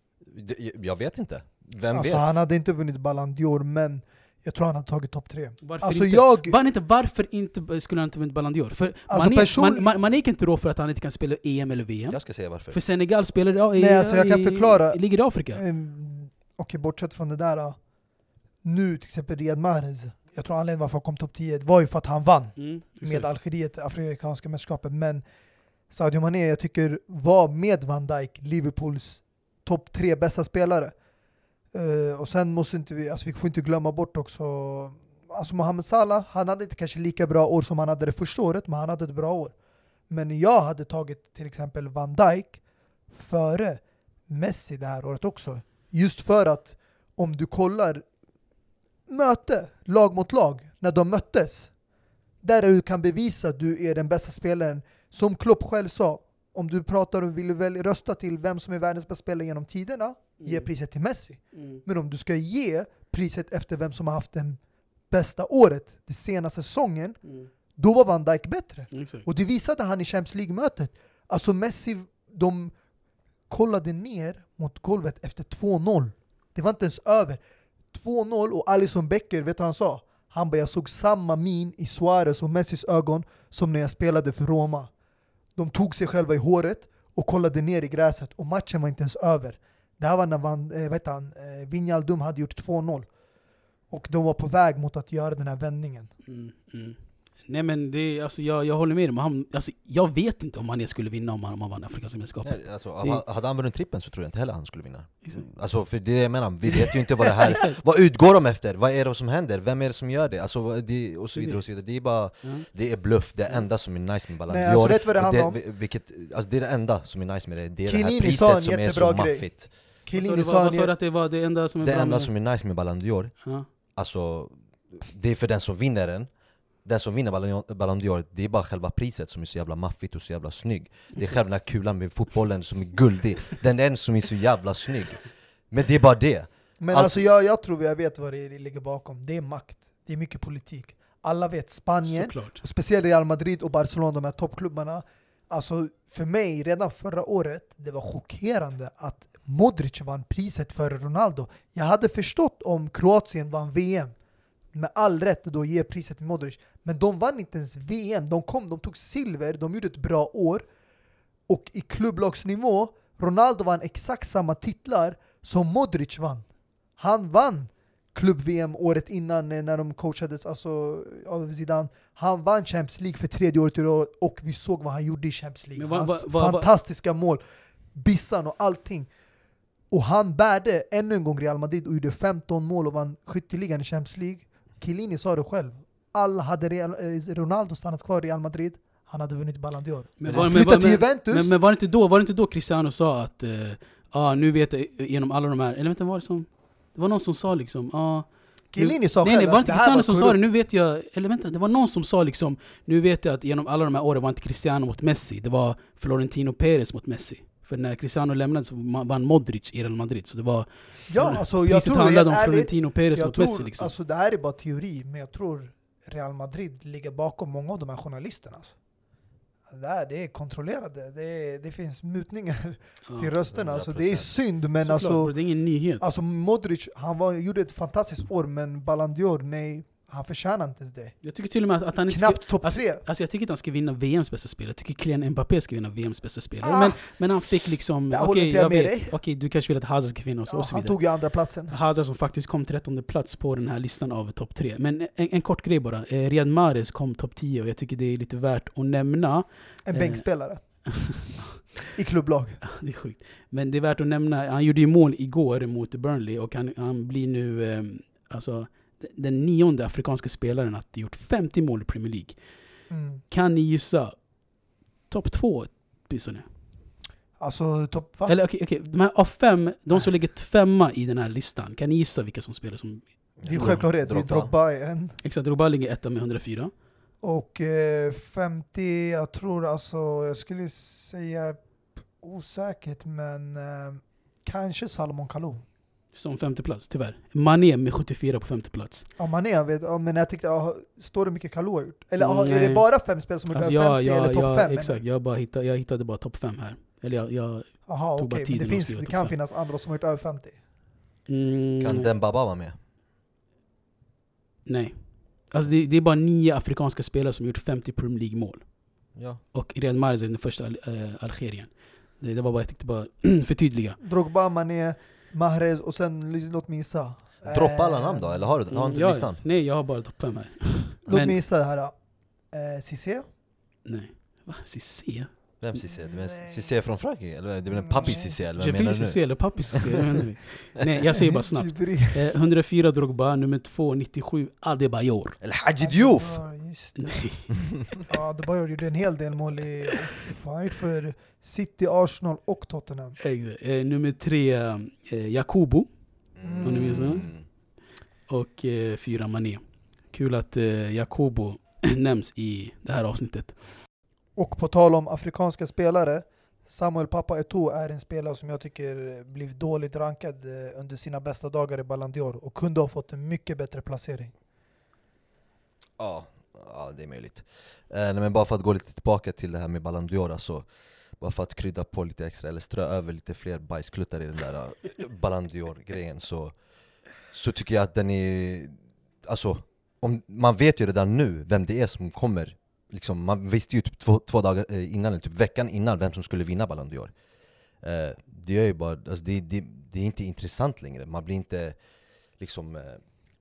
Jag vet inte. Vem Alltså vet? han hade inte vunnit Ballon d'Or, men jag tror han hade tagit topp tre. Varför Alltså inte? jag... Var inte, varför inte skulle han inte vunnit Ballon d'Or? För Alltså Mané, person- man, man, Mané kan inte rå för att han inte kan spela EM eller VM. Jag ska säga varför. För Senegal spelar ja, i, Nej, alltså jag kan i, förklara. ligger i Afrika. Ehm, Okej, bortsett från det där. Nu till exempel Riyad Mahrez. Jag tror anledningen varför han kom topp 10 var ju för att han vann Mm, med. Algeriet, Afrikanska mästerskapet. Men Sadio Mané, jag tycker, var med Van Dijk Liverpools topp tre bästa spelare. Eh, och sen måste inte vi, alltså vi får inte glömma bort också, alltså Mohamed Salah, han hade inte kanske lika bra år som han hade det första året, men han hade ett bra år. Men jag hade tagit till exempel Van Dijk före Messi det här året också. Just för att om du kollar möte, lag mot lag, när de möttes, där du kan bevisa att du är den bästa spelaren. Som Klopp själv sa, om du pratar och vill väl rösta till vem som är världens bästa spelare genom tiderna, ge Mm. priset till Messi. Mm. Men om du ska ge priset efter vem som har haft det bästa året, den senaste säsongen, Mm. då var Van Dijk bättre. Exakt. Och det visade han i Champions League-mötet. Alltså Messi, de kollade ner mot golvet efter 2-0. Det var inte ens över. 2-0 och Alisson Becker, vet du vad han sa? Han bara, jag såg samma min i Suarez och Messis ögon som när jag spelade för Roma. De tog sig själva i håret och kollade ner i gräset och matchen var inte ens över. Det här var när Van, eh, vet han, eh, hade gjort 2-0. Och de var på väg mot att göra den här vändningen. Mm, mm. Nej men det, är- alltså, jag, jag håller med dig, han, alltså, jag vet inte om Mané skulle vinna om han, om han vann Afrikanska mästerskapet. Nej, alltså, Det- Hade han vunnit trippen så tror jag inte heller han skulle vinna. Exakt. Alltså för det jag menar, vi vet ju inte vad det här. Vad utgår de efter? Vad är det som händer? Vem är det som gör det? Alltså, det och så Det är vidare det. och så vidare. Det är bara, Ja. det är bluff, det enda som är nice med Ballon Nej, d'Or alltså vet du vad det handlar om? det, vilket, alltså det är det enda som är nice med det, det är det Chiellini här priset som är så grej. maffigt Vad sa vad, sa du att det var det enda som är Det enda med... som är nice med Ballon d'Or, Ja. alltså det är för den som vinner den den som vinner Ballon d'Or, det är bara själva priset som är så jävla maffigt och så jävla snygg Det är själva den här kulan med fotbollen som är guldig, den är den som är så jävla snygg Men det är bara det Men Alltså- alltså jag, jag tror jag vet vad det ligger bakom. Det är makt. Det är mycket politik. Alla vet Spanien, Såklart. och speciellt Real Madrid och Barcelona, de här toppklubbarna. Alltså för mig, redan förra året, det var chockerande att Modric vann priset före Ronaldo. Jag hade förstått om Kroatien vann VM, med all rätt då ge priset till Modric. Men de vann inte ens VM, de kom, de tog silver, de gjorde ett bra år. Och i klubblagsnivå, Ronaldo vann exakt samma titlar som Modric vann. Han vann klubb-VM året innan eh, när de coachades alltså, av Zidane. Han vann Champions League för tredje året i rad och vi såg vad han gjorde i Champions League. Vad- Hans vad- vad- fantastiska mål, bissan och allting. Och han bärde ännu en gång Real Madrid och gjorde 15 mål och vann skytteligan i Champions League. Chiellini sa det själv. Alla hade Real, eh, Ronaldo stannat kvar i Real Madrid, han hade vunnit Ballon d'Or. Men, men, till men, Juventus, men, men var, det inte då, var det inte då Cristiano sa att eh, ah, nu vet jag genom alla de här, eller vänta, var det som... Det var någon som sa liksom, ah, Chiellini sa Nej själv nej, var inte Cristiano var som sa det? Nu vet jag, eller vänta, det var någon som sa liksom Nu vet jag att genom alla de här åren var inte Cristiano mot Messi, det var Florentino Perez mot Messi För när Cristiano lämnade så vann Modric i Real Madrid, så det var Ja, alltså, jag Priset tror handlade om ärligt, Florentino Perez jag mot tror, Messi liksom alltså, det här är bara teori, men jag tror Real Madrid ligger bakom många av de här journalisterna. Alltså. Det, här, det är kontrollerade, det, är, det finns mutningar Ja. till rösterna. Alltså, det är 100%. synd, men Såklart, alltså, det är ingen nyhet alltså Modric han var, gjorde ett fantastiskt år, men Ballon d'Or, nej. Han förtjänar inte det. Jag tycker till och med att, att han inte Knappt topp alltså- tre. Alltså jag tycker inte han ska vinna VMs bästa spelare, jag tycker Kylian Mbappé ska vinna VMs bästa spelare. Ah. Men, men han fick liksom, okej inte jag jag med vet, okej du kanske vill att Hazard ska vinna och Ja, och så han vidare. tog ju andra platsen. Hazard som faktiskt kom 13 plats på den här listan av topp tre. Men en, en kort grej bara, eh, Riyad Mahrez kom topp 10 och jag tycker det är lite värt att nämna. En Eh. bänkspelare. I klubblag. det är sjukt. Men det är värt att nämna, han gjorde ju mål igår mot Burnley och han, han blir nu eh, alltså, den nionde afrikanska spelaren att gjort 50 mål i Premier League. Mm. Kan ni gissa? Topp två åtminstone. Alltså topp... Eller okej, okej, de här av fem, de som ligger femma i den här listan, kan ni gissa vilka som spelar som... Det är självklarhet. Det är Drogba är en. Exakt, Drogba ligger etta med 104. Och eh, 50, jag tror alltså, jag skulle säga osäkert men eh, kanske Salomon Kalou. Som femte plats, tyvärr. Mané med 74 på femte plats. Ja Mané, jag vet, ja, men jag tyckte, ja, står det mycket Kalou har gjort? Eller ja, är det bara fem spel som gjort Alltså, över jag, 50 jag, eller topp 5? exakt, jag, bara hittade, jag hittade bara topp fem här. Eller jag... jag Jaha tog bara okej, men tiden det, finns, det kan fem. finnas andra som har gjort över 50. mm, Kan den Baba vara med? Nej. Alltså det, det är bara nio afrikanska spelare som gjort 50 Premier League-mål. Ja. Och Riyad Mahrez är den första al äh, Algerien. Det, det var bara, jag tyckte bara förtydliga. Drogba, Mané, Mahrez och sen, låt mig gissa. Droppa alla Eh, namn då, eller har du, har inte Ja, listan? Nej, jag har bara topp fem här. Låt mig gissa här. Eh, Cissé? Nej. Va? Cissé? Vem Cissé? Du menar Nej. Cissé från Frankrike? Eller det är väl en. Papi Cissé? Eller vad menar du Cissé eller Papi Cissé? Jag. Nej, jag säger bara snabbt. Eh, 104 Drogba, nummer 2, 97 Adebayor. Eller Hadji Diouf! Ja, just det. Ja, Adebayor gjorde en hel del mål i... Gjort för City, Arsenal och Tottenham. Exakt. Eh, nummer 3 eh, Jakubo. Om ni minns? Och eh, fyra Mané. Kul att eh, Jakobo nämns i det här avsnittet. Och på tal om afrikanska spelare, Samuel Papa Eto'o är en spelare som jag tycker blev dåligt rankad eh, under sina bästa dagar i Ballon d'Or och kunde ha fått en mycket bättre placering. Ja, ja det är möjligt. Eh, nej, men bara för att gå lite tillbaka till det här med Ballon d'Or alltså, bara för att krydda på lite extra, eller strö över lite fler bajskluttar i den där eh, Ballon d'Or-grejen så, så tycker jag att den är... Alltså, om, man vet ju redan nu vem det är som kommer liksom, Man visste ju typ två, två dagar eh, innan, eller typ veckan innan, vem som skulle vinna Ballon d'Or. Eh, Det är ju bara, alltså, det, det, det är inte intressant längre, man blir inte liksom eh,